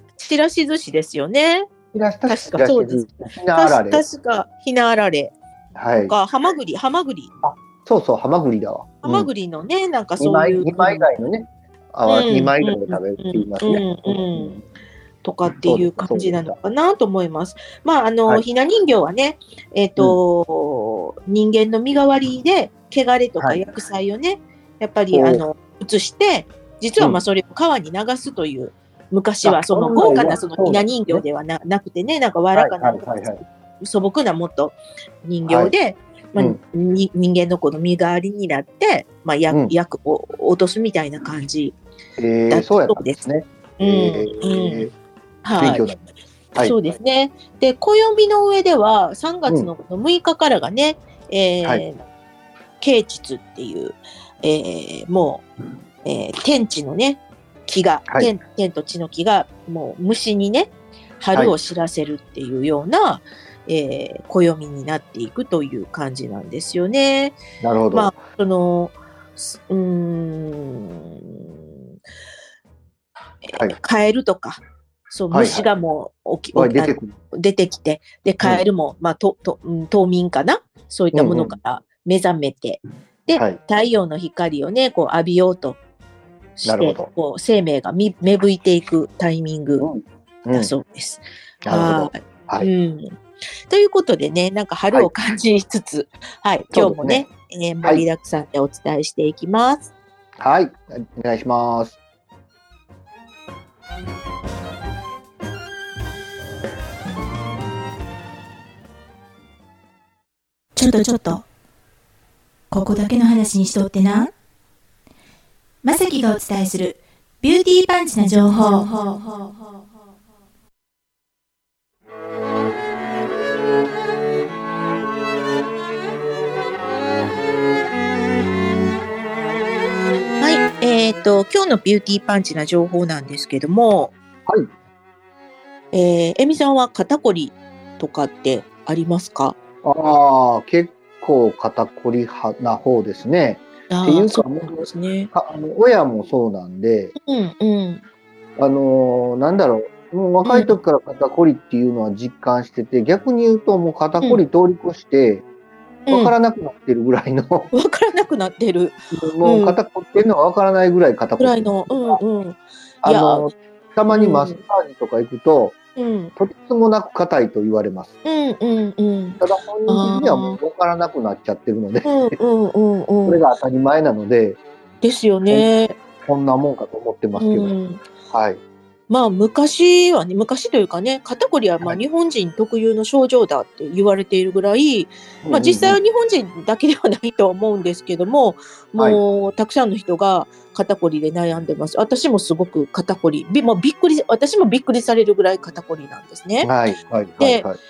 ちらし寿司ですよね。ちらしか確かそうです。ひなあられ。確確か、ひなあられはい。か、はまぐり、はまぐり。そうそう、ハマグリだわ。はまリ。ぐりのね、なんか二そう枚いう。二枚貝のね、あわうん二枚貝で食べるって言いますね。うんうんうんとかっていう感じなのかなと思います。まあ、あの、はいひな人形はね、えっ、と、人間の身代わりで、汚れとかはい薬剤をね、やっぱり、おうあの、移して、実はまあそれを川に流すという、昔はそのあ豪華なそそうなんのだひな人形ではななくてね、なんかわらかなはいはいはいはい素朴なもっと人形で、まあうんに人間のこの身代わりになって、まあ、やうん役を落とすみたいな感じ。えだー、そうやったんですね。うんえうんーはい勉強になります。はいそうですね。で、暦の上では3月のこの6日からがね、えーはい啓蟄っていう、えーもう、えー天地のね、木が、はい天、天と地の木が、もう虫にね、春を知らせるっていうような、えー暦になっていくという感じなんですよね。なるほど。まあ、その、すうーん、はえいカエルとか、そう、はいはい虫がもう起き、はい、起き出てくる。出てきて、で、カエルも、まあ、と、と、うん冬眠かなそういったものから目覚めて、ではい。太陽の光をね、こう浴びようとしなるて、ほどこう生命がみ芽吹いていくタイミングうん、なだるほそうです。ど。はいはいうん。ということでね、なんか春を感じつつ、はい、今日もね、えー盛りだくさんでお伝えしていきます。はい。お願いします。ちょっとちょっと。ここだけの話にしとってな。まさきがお伝えするビューティーパンチな情報。はい、えっ、と、今日のビューティーパンチな情報なんですけども、はい。えー、えみさんは肩こりとかってありますかああ、結構肩こり派な方ですね。あっていうーかそうなんですね。かあの親もそうなんで、うんうん。あのーなんだろう。もう若い時から肩こりっていうのは実感してて、逆に言うともう肩こり通り越して、うんわからなくなってるぐらいの、わからなくなってるもう肩こってるのはわからないぐらい肩こぐり。らいの。うんうん。あいやのーたまにマッサージとか行くと、うんとてつもなく硬いと言われます。うんうんうん。ただ本人的にはもうわからなくなっちゃってるので、うんうんうんこうれん。が当たり前なので、ですよね。こんなもんかと思ってますけど、うん。はい。まあ昔はね、昔というかね、肩こりはまあはい日本人特有の症状だって言われているぐらい、まあ、実際は日本人だけではないとは思うんですけども、もうたくさんの人が肩こりで悩んでます。私もすごく肩こり、びもうびっくり、私もびっくりされるぐらい肩こりなんですね。はい、はい、はい、ではい。